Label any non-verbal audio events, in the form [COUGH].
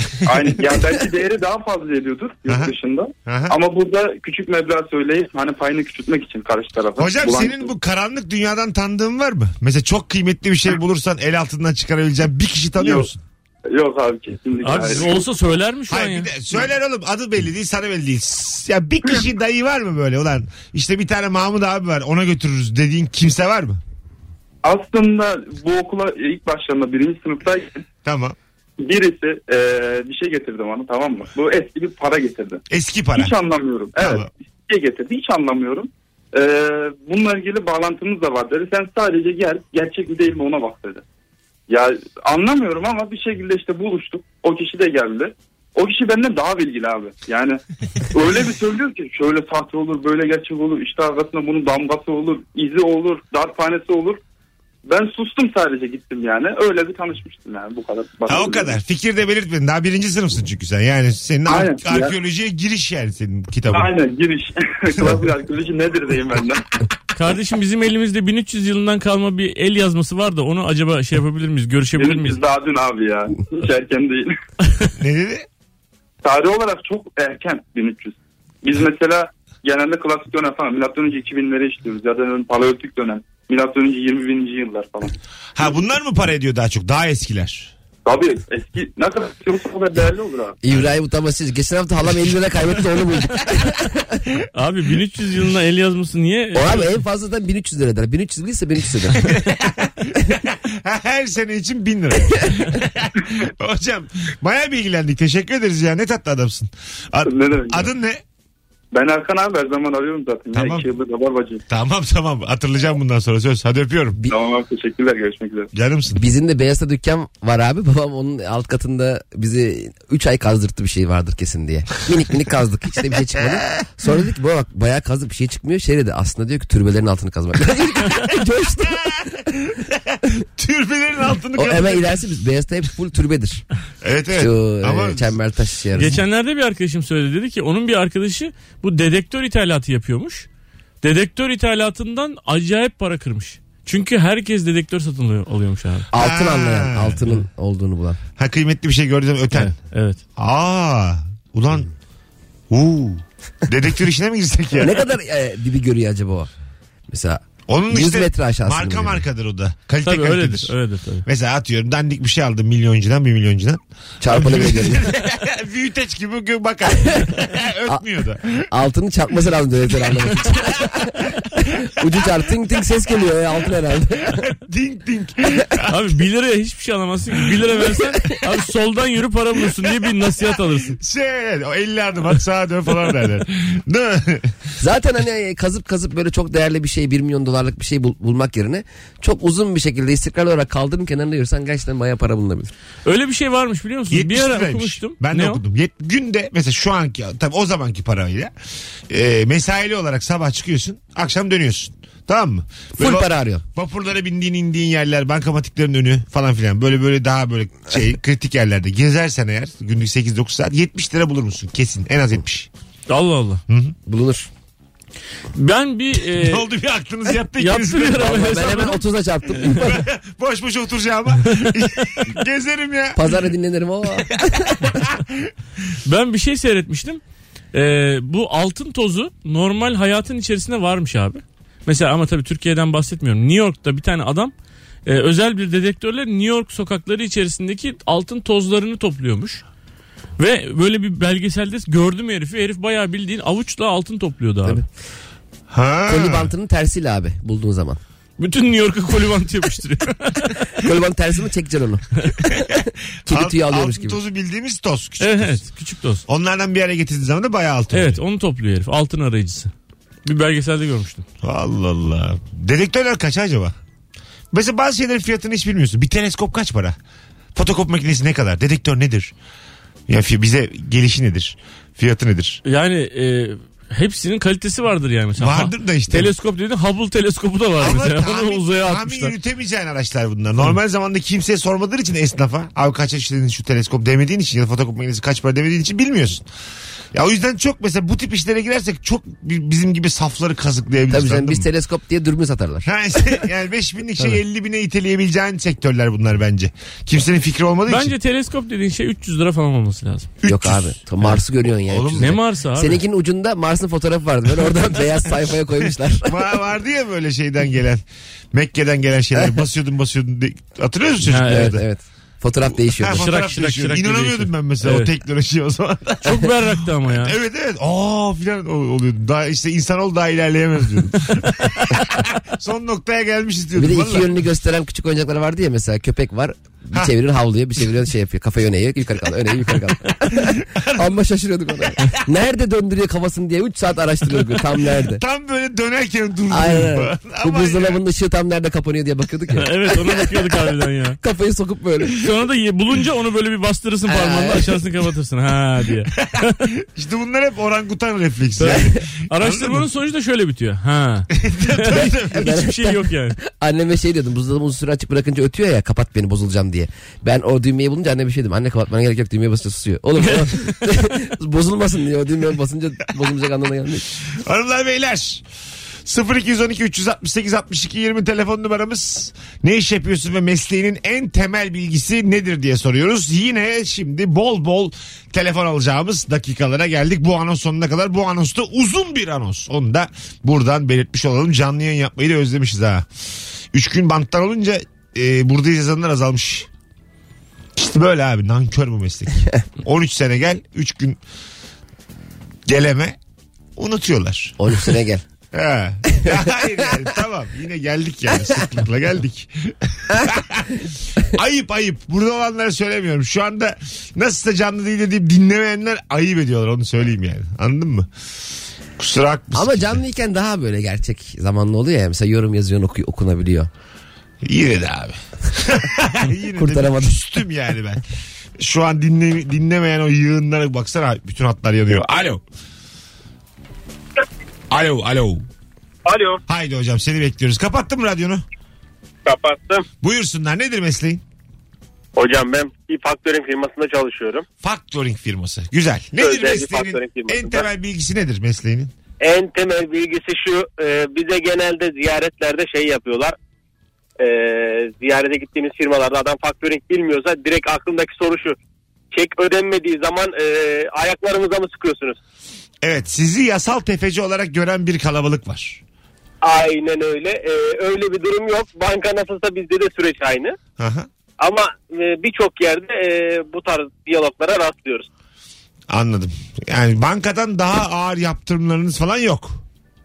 Aynı. Yani belki değeri daha fazla ediyordur Aha. yurt dışında. Aha. Ama burada küçük meblağ söyleyip hani payını küçültmek için karşı tarafa. Hocam Bulan- senin bu karanlık dünyadan tanıdığın var mı? Mesela çok kıymetli bir şey bulursan el altından çıkarabileceğin bir kişi tanıyor Yok. musun? Yok abi kesinlikle. Abi hayır. siz olsa söyler mi şu an Hayır ya? bir de söyler oğlum adı belli değil sana belli değil. S- Ya bir kişi dayı var mı böyle ulan işte bir tane Mahmut abi var ona götürürüz dediğin kimse var mı? Aslında bu okula ilk başlarında birinci sınıftayken Tamam. birisi eee, bir şey getirdi bana tamam mı? Bu eski bir para getirdi. Eski para. Hiç anlamıyorum. Evet. Tamam. Bir şey getirdi. Hiç anlamıyorum. Eee bununla ilgili bağlantımız da var dedi. Sen sadece gel. Gerçek mi değil mi ona bak dedi. Ya anlamıyorum ama bir şekilde işte buluştuk. O kişi de geldi. O kişi benden daha bilgili abi. [LAUGHS] Yani öyle bir söylüyor ki şöyle sahte olur, böyle gerçek olur. İşte arkasında bunun damgası olur, izi olur, darphanesi olur. Ben sustum sadece gittim yani. Öyle bir tanışmıştım yani bu kadar. Ha o kadar. Fikir de belirtmedin. Daha birinci sınıfsın çünkü sen. Yani senin ar- Aynen. Ya. arkeolojiye giriş yani senin kitabın. Aynen giriş. [LAUGHS] Klasik arkeoloji nedir diyeyim ben de. Kardeşim bizim elimizde 1300 yılından kalma bir el yazması var da onu acaba şey yapabilir miyiz? Görüşebilir Benim miyiz? biz daha dün abi ya. Hiç erken değil. [LAUGHS] Ne dedi? Tarih olarak çok erken 1300. Biz mesela genelde klasik dönem falan. Milattan önce 2000'lere işliyoruz. Ya da paleolitik dönem. Milattan önce 20 bininci yıllar falan. Ha bunlar mı para ediyor daha çok? Daha eskiler. Tabii eski ne kadar istiyorsa o kadar değerli olur abi. İbrahim utanmasız. Geçen hafta halam 50 lira kaybetti de onu [LAUGHS] bulduk. Abi 1300 yılına el yazması niye? O abi en fazla da 1300 lira eder. 1300 liraysa 1300 [LAUGHS] lira. Her sene için [LAUGHS] bin lira. Hocam baya bilgilendik. Teşekkür ederiz ya. Ne tatlı adamsın. Ad- Ne demek ya? adın ne? Ben Erkan abi her zaman arıyorum zaten. Tamam. Ya, iki yıldır rabarbacıyım. Tamam tamam. Hatırlayacağım bundan sonra söz. Hadi öpüyorum. Tamam abi teşekkürler görüşmek üzere. Canımsın. Bizim de Beyaz'da dükkan var abi. [LAUGHS] Babam onun alt katında bizi 3 ay kazdırttı bir şey vardır kesin diye. Minik minik kazdık. Hiç de bir şey çıkmadı. Sonra dedik ki baba bak bayağı kazdık bir şey çıkmıyor. Şey dedi aslında diyor ki türbelerin altını kazmak. [LAUGHS] Coştu. Türbelerin altını O kazıdı. hemen ilerisi biz Beyaz'da hep full türbedir. Evet evet. Şu Ama e, Çembertaş şey arası. Geçenlerde bir arkadaşım söyledi dedi ki onun bir arkadaşı bu dedektör ithalatı yapıyormuş. Dedektör ithalatından acayip para kırmış. Çünkü herkes dedektör satın alıyor- alıyormuş abi. Altın Ha. anlayan, altının olduğunu bulan. ha kıymetli bir şey gördüm öten. Evet. Aa. Ulan. Uuu. Dedektör işine mi girsek ya? Ne kadar e, dibi görüyor acaba o? Mesela Onun 100 işte metre aşağısını marka biliyorum. markadır o da. Kalite Tabii kalitedir. öyledir. Öyledir tabii. Mesela atıyorum dandik bir şey aldım milyoncudan bir milyoncudan. çarpanı bile görüyor. [LAUGHS] Büyüteç gibi [LAUGHS] gö- bakar. Ötmüyor da. Altını çarpması lazım direktör anlamak [LAUGHS] için. Ucu çarp ting ting ses geliyor ya altın herhalde. Ding ding. Abi 1 liraya hiçbir şey alamazsın. ki. 1 lira versen abi soldan yürü para bulursun diye bir nasihat alırsın. Şey o 50 adım at sağa dön falan derler. Değil mi? Zaten hani e, kazıp kazıp böyle çok değerli bir şey 1 milyon dolarlık bir şey bul- bulmak yerine çok uzun bir şekilde istikrarlı olarak kaldırım kenarında yürürsen gerçekten bayağı para bulunabilir. Öyle bir şey varmış biliyor musunuz? 70 Bir ara liraymış. okumuştum. Ben Ne de o? okudum. Yet, günde mesela şu anki tabii o zamanki parayla e, mesaili olarak sabah çıkıyorsun akşam dönüyorsun. Tamam mı? Böyle Full va- para arıyor. Vapurlara bindiğin indiğin yerler, bankamatiklerin önü falan filan. Böyle böyle daha böyle şey [LAUGHS] kritik yerlerde gezersen eğer günlük 8-9 saat 70 lira bulur musun kesin. En az 70. Allah Allah. Bulunur. Ben bir e, [LAUGHS] ne oldu bir aklınız [LAUGHS] yattı ikiniz de. yaptırıyorum. Ben hemen 30'a çarptım. [LAUGHS] boş boş oturacağıma. Gezerim ya. Pazarda dinlenirim. Oo. Ben bir şey seyretmiştim. Ee, bu altın tozu normal hayatın içerisinde varmış abi. Mesela ama tabii Türkiye'den bahsetmiyorum. New York'ta bir tane adam e, özel bir dedektörle New York sokakları içerisindeki altın tozlarını topluyormuş. Ve böyle bir belgeselde gördüm herifi. Herif bayağı bildiğin avuçla altın topluyordu abi. Tabii. Ha. Koli bantının tersiyle abi bulduğun zaman. Bütün New York'a kolibant yapıştırıyor. [LAUGHS] Koli bantının tersi mi çekeceksin [LAUGHS] onu? Kedi tüyü Alt- alıyormuş altın gibi. tozu bildiğimiz toz. Küçük evet, toz. evet küçük toz. Onlardan bir yere getirdiğin zaman da bayağı altın. Evet onu topluyor herif. Altın arayıcısı. Bir belgeselde görmüştüm. Allah Allah. Dedektörler kaç acaba? Mesela bazı şeylerin fiyatını hiç bilmiyorsun. Bir teleskop kaç para? Fotokop makinesi ne kadar? Dedektör nedir? Ya fi- bize gelişi nedir? Fiyatı nedir? Yani e, hepsinin kalitesi vardır yani. Mesela. Vardır da işte. Teleskop dedin Hubble teleskopu da var Ama mesela. Onu tahmin, uzaya tahmin atmışlar. yürütemeyeceğin araçlar bunlar. Normal zamanda kimseye sormadığı için esnafa. Abi kaç yaşındasın şu teleskop demediğin için ya da fotokop makinesi kaç para demediğin için bilmiyorsun. Ya o yüzden çok mesela bu tip işlere girersek çok bi- bizim gibi safları kazıklayabiliriz. Tabii anladın canım biz mı? teleskop diye dürbün satarlar. Ha işte yani 5 binlik şey 50 bine iteleyebileceğin sektörler bunlar bence. Kimsenin fikri olmadığı için. Bence teleskop dediğin şey 300 lira falan olması lazım. 300. Yok abi. Ta- Mars'ı görüyorsun yani. Oğlum, Ne Mars'ı abi? Seninkinin ucunda Mars'ın fotoğrafı vardı. Ben [LAUGHS] oradan beyaz sayfaya koymuşlar. Va- vardı ya böyle şeyden gelen. Mekke'den [LAUGHS] gelen şeyler basıyordun basıyordun. de- Hatırlıyor musun Ha, [LAUGHS] çocuklarda? evet evet. Fotoğraf değişiyor. Ha, fotoğraf Şırak, şırak, düşüyor. şırak diye İnanamıyordum değişiyor. ben mesela o Evet. teknolojiye o zaman. Çok berraktı ama ya. [LAUGHS] evet evet. Aa filan ol- oluyordu. Daha işte insan ol daha [LAUGHS] ilerleyemez diyordum. Son noktaya gelmiş istiyordum. Bir de iki vallahi. yönünü gösteren küçük oyuncaklar vardı ya mesela köpek var. Bir Ha. çevirir havluyor bir çevirir şey yapıyor. Kafayı öne eğiyor yukarı kaldı öne eğiyor yukarı [LAUGHS] kaldı. Amma şaşırıyorduk ona. Nerede döndürüyor kafasını diye 3 saat araştırıyorduk tam [LAUGHS] nerede. Tam böyle dönerken durdum. Aynen. Bu [LAUGHS] Ama buzdolabının ışığı tam nerede kapanıyor diye bakıyorduk [LAUGHS] ya. evet ona bakıyorduk harbiden ya. Kafayı sokup böyle. Sonra da ye- bulunca onu böyle bir bastırırsın parmağınla Ha. aşağısını kapatırsın. Ha diye. işte bunlar hep orangutan refleksi. Yani. [LAUGHS] Araştırmanın sonucu da şöyle bitiyor. Ha. Hiçbir şey yok yani. [LAUGHS] Anneme şey diyordum buzdolabı uzun süre açık bırakınca ötüyor ya kapat beni bozulacağım diye. Ben o düğmeyi bulunca anneme şey dedim anne kapatmana gerek yok düğmeye basınca susuyor. Oğlum o [LAUGHS] bozulmasın diye o düğmeye basınca bozulmayacak anlamına gelmiyor. Hanımlar beyler 0212 368 62 20 telefon numaramız. Ne iş yapıyorsun ve mesleğinin en temel bilgisi nedir diye soruyoruz. Yine şimdi bol bol telefon alacağımız dakikalara geldik. Bu anons sonuna kadar bu anons da uzun bir anons. Onu da buradan belirtmiş olalım. Canlı yayın yapmayı da özlemişiz ha. 3 gün banttan olunca e, buradayız yazanlar azalmış. İşte böyle abi nankör bu meslek. 13 sene gel 3 gün geleme unutuyorlar. 13 sene gel. He. [LAUGHS] Hayır yani, tamam yine geldik yani sıklıkla geldik. [LAUGHS] ayıp ayıp. Burada olanları söylemiyorum. Şu anda nasılsa canlı değil deyip dinlemeyenler ayıp ediyorlar onu söyleyeyim yani. Anladın mı? Kusura bakmasın. Ama canlıyken daha böyle gerçek zamanlı oluyor ya. Mesela yorum yazıyorsun oku- okunabiliyor. Yine de [LAUGHS] abi. yine Kurtaramadım. de üstüm yani ben. Şu an dinle, dinlemeyen o yığınlara baksana bütün hatlar yanıyor. Alo. Alo alo. Alo Haydi hocam seni bekliyoruz. Kapattın mı radyonu? kapattım. Buyursunlar nedir mesleğin? Hocam ben bir faktörün firmasında çalışıyorum. Factoring firması. Güzel. Nedir Özel bir mesleğinin factoring firması. en temel bilgisi nedir mesleğinin? En temel bilgisi şu e, bize genelde ziyaretlerde şey yapıyorlar. E, ziyarete gittiğimiz firmalarda adam faktörün bilmiyorsa direkt aklımdaki soru şu. Çek ödenmediği zaman e, ayaklarımıza mı sıkıyorsunuz? Evet sizi yasal tefeci olarak gören bir kalabalık var. Aynen öyle. E, öyle bir durum yok. Banka nasılsa bizde de süreç aynı. Aha, Ama e, birçok yerde e, bu tarz diyaloglara rastlıyoruz. anladım. Yani bankadan daha ağır yaptırımlarınız falan yok.